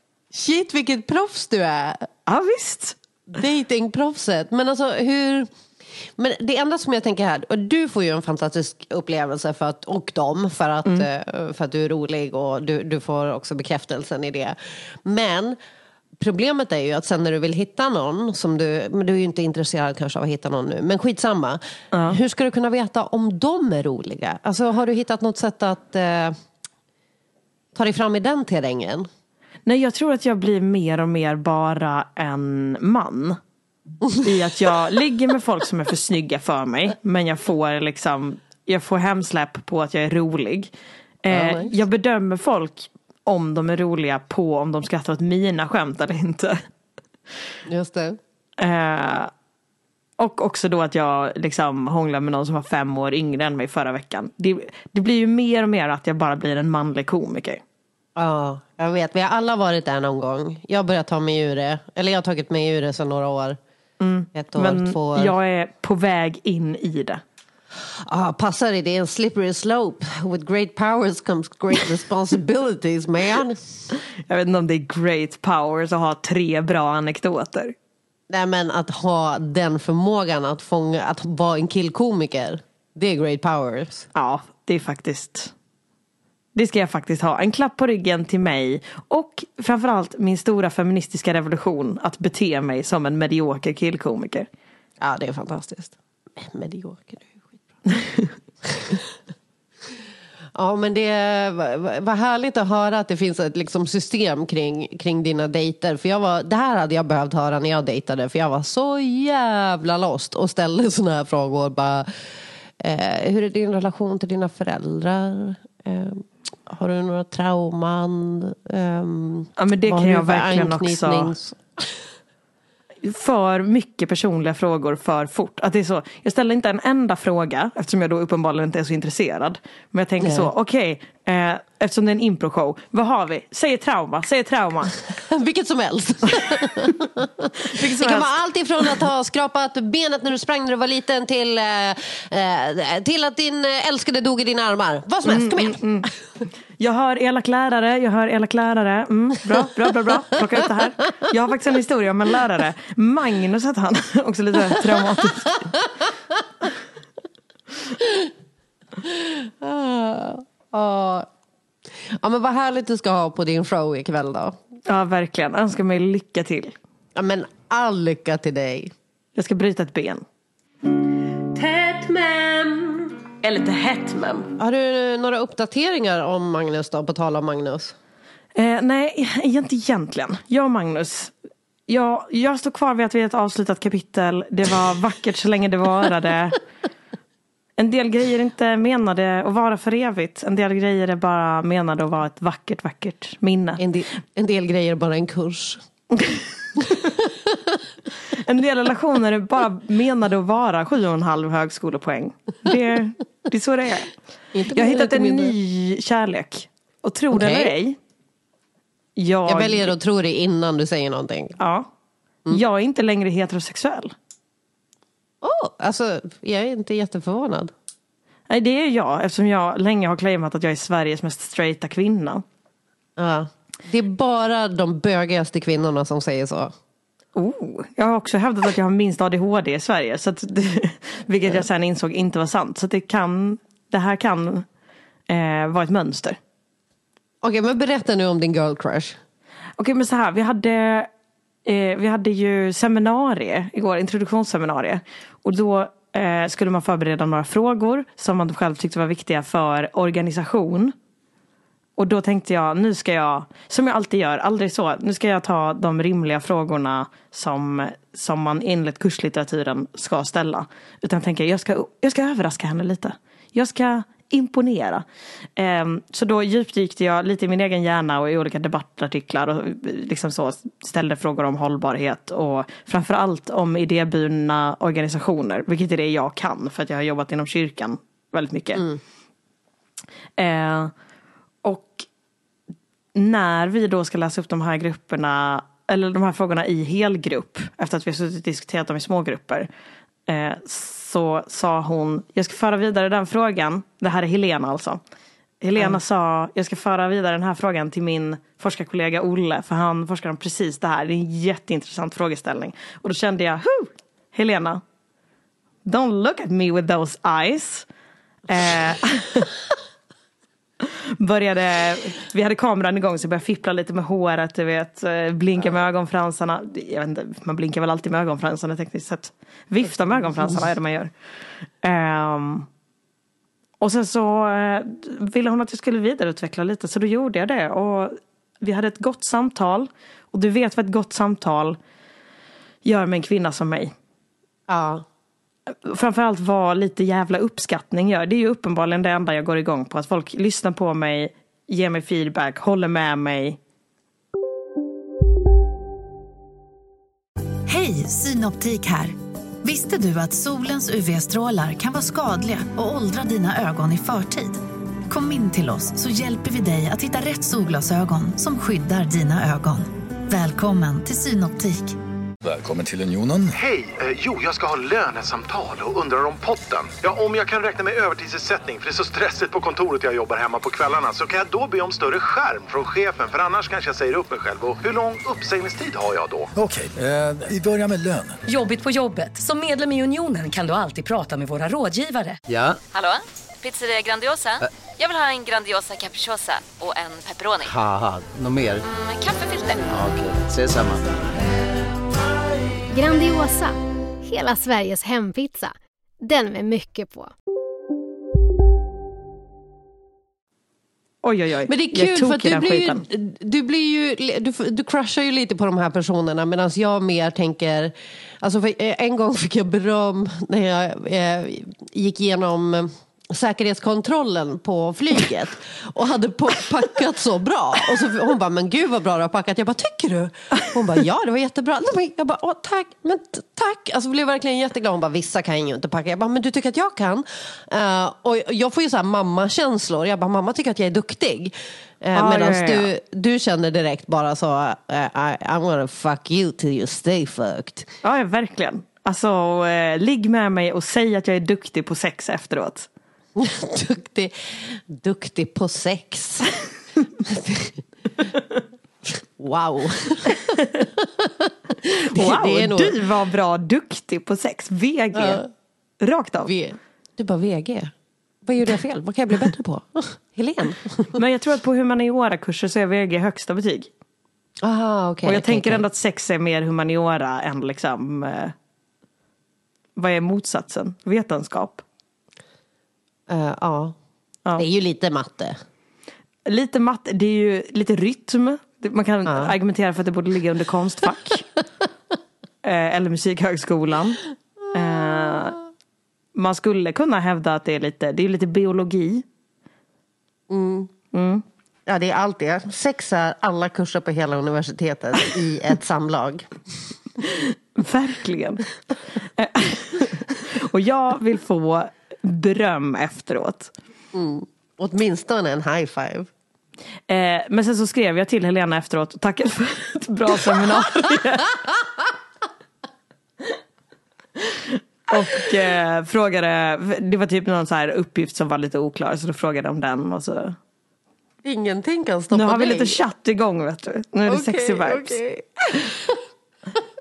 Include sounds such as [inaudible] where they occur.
Shit vilket proffs du är! Ja visst. Datingproffset. Men alltså hur... Men det enda som jag tänker här, och du får ju en fantastisk upplevelse för att, och dem för att, eh, för att du är rolig och du, du får också bekräftelsen i det. Men problemet är ju att sen när du vill hitta någon, som du, men du är ju inte intresserad kanske av att hitta någon nu, men skitsamma. Hur ska du kunna veta om de är roliga? Alltså har du hittat något sätt att eh, ta dig fram i den terrängen? Nej, jag tror att jag blir mer och mer bara en man. I att jag ligger med folk som är för snygga för mig. Men jag får liksom, jag får hemsläpp på att jag är rolig. Eh, Ja, nice. Jag bedömer folk om de är roliga på om de skrattar åt mina skämt eller inte. Just det. Eh, och också då att jag liksom hånglar med någon som var fem år yngre än mig förra veckan. Det, det blir ju mer och mer att jag bara blir en manlig komiker. Ja, jag vet. Vi har alla varit där någon gång. Jag har börjat ta mig ur det. Eller jag har tagit mig ur det sedan några år. Ett år, Men två år. jag är på väg in i det. Ah, passa dig, det är en slippery slope. With great powers comes great [laughs] responsibilities man. Jag vet inte om det är great powers att ha tre bra anekdoter. Nej men att ha den förmågan att fånga, att vara en killkomiker. Det är great powers. Ja, det är faktiskt. Det ska jag faktiskt ha. En klapp på ryggen till mig. Och framförallt min stora feministiska revolution. Att bete mig som en medioker killkomiker. Ja, det är fantastiskt. Medioker, det är ju skitbra. [laughs] ja, men det var, härligt att höra att det finns ett liksom, system kring, kring dina dejter. För jag var, det här hade jag behövt höra när jag dejtade. För jag var så jävla lost och ställde såna här frågor. Bara, eh, hur är din relation till dina föräldrar? Eh, Har du några trauman? Um, Ja, men det kan jag verkligen också. För mycket personliga frågor för fort. Att det är så, jag ställer inte en enda fråga eftersom jag då uppenbarligen inte är så intresserad. Men jag tänker Nej. så, okej, eh, eftersom det är en improshow, vad har vi? Säg trauma, säg trauma. [laughs] Vilket som helst. [laughs] Vilket Det som kan helst. vara allt ifrån att ha skrapat benet när du sprang när du var liten till, eh, eh, till att din älskade dog i dina armar. Vad som helst, kom igen. [laughs] Jag hör elak lärare, jag hör elak lärare. Mm, bra, bra, bra, bra. Plocka ut det här. Jag har faktiskt en historia om en lärare. Magnus hette han. [laughs] Också lite traumatisk. Ja. ja, men vad härligt du ska ha på din show ikväll då. Ja, verkligen. Önskar mig lycka till. Ja, men all lycka till dig. Jag ska bryta ett ben. Är lite hett men. Har du några uppdateringar om Magnus då, på tal om Magnus? Eh, nej, inte egentligen. Jag och Magnus. Jag, jag står kvar vid att vi är ett avslutat kapitel. Det var [laughs] vackert så länge det varade. En del grejer är inte menade att vara för evigt. En del grejer är bara menade att vara ett vackert, vackert minne. En del, en del grejer är bara en kurs. [laughs] En del relationer är bara menade att vara sju och en halv högskolepoäng. Det, det är så det är. Inte Jag har hittat en mindre. ny kärlek. Och tro det Okej. eller ej. Jag, Jag väljer att tro det innan du säger någonting. ja, Mm. jag är inte längre heterosexuell. Oh, alltså, jag är inte jätteförvånad. Nej, det är jag eftersom jag länge har claimat att jag är Sveriges mest straighta kvinna. Ja. Det är bara de bögigaste kvinnorna som säger så. Oh, jag har också hävdat att jag har minst ADHD i Sverige. Så att [laughs] vilket jag sen insåg inte var sant. Så det, kan, det här kan eh, vara ett mönster. Okej, men berätta nu om din girl crush. Okej men så här, vi hade, eh, vi hade ju seminarie igår, introduktionsseminarie. Och då eh, skulle man förbereda några frågor som man själv tyckte var viktiga för organisation. Och då tänkte jag, nu ska jag, som jag alltid gör, aldrig så, nu ska jag ta de rimliga frågorna som, som man enligt kurslitteraturen ska ställa. Utan tänker, jag ska, jag ska överraska henne lite. Jag ska imponera. Ehm, så då djupdykte jag lite i min egen hjärna och i olika debattartiklar och liksom så ställde frågor om hållbarhet och framförallt om idéburna organisationer, vilket är det jag kan för att jag har jobbat inom kyrkan väldigt mycket. Eh, och när vi då ska läsa upp de här grupperna, eller de här frågorna i helgrupp, efter att vi har suttit och diskuterat dem i smågrupper, eh, så sa hon, jag ska föra vidare den frågan, det här är Helena alltså. Helena sa, jag ska föra vidare den här frågan till min forskarkollega Olle, för han forskar om precis det här. Det är en jätteintressant frågeställning. Och då kände jag, Hu! Helena, don't look at me with those eyes. Eh, [laughs] [laughs] [laughs] började, vi hade kameran igång så jag började fippla lite med håret, du vet, eh, blinka med ögonfransarna. Jag vet inte, man blinkar väl alltid med ögonfransarna tekniskt sett. Vifta med ögonfransarna är det man gör. Ehm, och sen så eh, ville hon att jag skulle vidareutveckla lite så då gjorde jag det. Och vi hade ett gott samtal. Och du vet vad ett gott samtal gör med en kvinna som mig Ja framförallt vad lite jävla uppskattning gör. Det är ju uppenbarligen det enda jag går igång på. Att folk lyssnar på mig, ger mig feedback, håller med mig. Hej, Synoptik här. Visste du att solens UV-strålar kan vara skadliga och åldra dina ögon i förtid? Kom in till oss så hjälper vi dig att hitta rätt solglasögon som skyddar dina ögon. Välkommen till Synoptik. Välkommen till Unionen. Hej! Eh, jo, jag ska ha lönesamtal och undrar om potten. Ja, om jag kan räkna med övertidsersättning för det är så stressigt på kontoret jag jobbar hemma på kvällarna så kan jag då be om större skärm från chefen för annars kanske jag säger upp mig själv. Och hur lång uppsägningstid har jag då? Okej, eh, vi börjar med lön. Jobbigt på jobbet. Som medlem i Unionen kan du alltid prata med våra rådgivare. Ja, Hallå? Pizzeria Grandiosa? Jag vill ha en Grandiosa capriciosa och en pepperoni. haha, något mer? Med kaffefilter. Ja, Okej, ses samma. Grandiosa, hela Sveriges hempizza. Den med mycket på. Oj oj oj. Men det är kul för att du blir, ju, du blir ju, du, du crushar ju lite på de här personerna medan jag mer tänker, alltså för eh, en gång fick jag beröm när jag eh, gick igenom säkerhetskontrollen på flyget och hade packat så bra. Och så hon bara, men gud vad bra du har packat. Jag bara, tycker du? Hon bara, ja det var jättebra. Jag bara, Åh, tack, men tack. Alltså blev verkligen jätteglad. Hon bara, vissa kan ju inte packa. Jag bara, men du tycker att jag kan? Eh, och jag får ju så här mammakänslor. Jag bara, mamma tycker att jag är duktig. Uh, Ah, Medan ja, ja, du, du känner direkt bara så, eh, I, I'm gonna fuck you till you stay fucked. Ja, ja verkligen. Alltså, eh, ligg med mig och säg att jag är duktig på sex efteråt. [laughs] duktig, duktig på sex. wow. [laughs] Det- wow, det nog- du var bra duktig på sex. VG. Ja. Rakt av. Du bara VG. Vad gjorde jag fel? Vad kan jag bli bättre på? [laughs] Helen. Men jag tror att på humaniora-kurser så är VG högsta betyg. Aha, okej. och jag okej, tänker okej. ändå att sex är mer humaniora än liksom... Eh, vad är motsatsen? Vetenskap? Eh, ja. Det är ju lite matte. Lite matte, det är ju lite rytm. Man kan argumentera för att det borde ligga under konstfack. [laughs] eh, eller musikhögskolan. Eh, man skulle kunna hävda att det är lite, det är lite biologi. Mm. Ja, det är allt det. Sex är alla kurser på hela universitetet i ett samlag. [laughs] Verkligen. Eh, [laughs] och jag vill få beröm efteråt. Mm. Åtminstone en high five. Eh, men sen så skrev jag till Helena efteråt och tackade för ett bra seminarium. och eh, frågade, det var typ någon så här uppgift som var lite oklar så då frågade jag om den. Och så. Ingenting kan stoppa Nu har vi dig. lite chatt igång vet du. Nu är det Okej, sexy vibes. okej.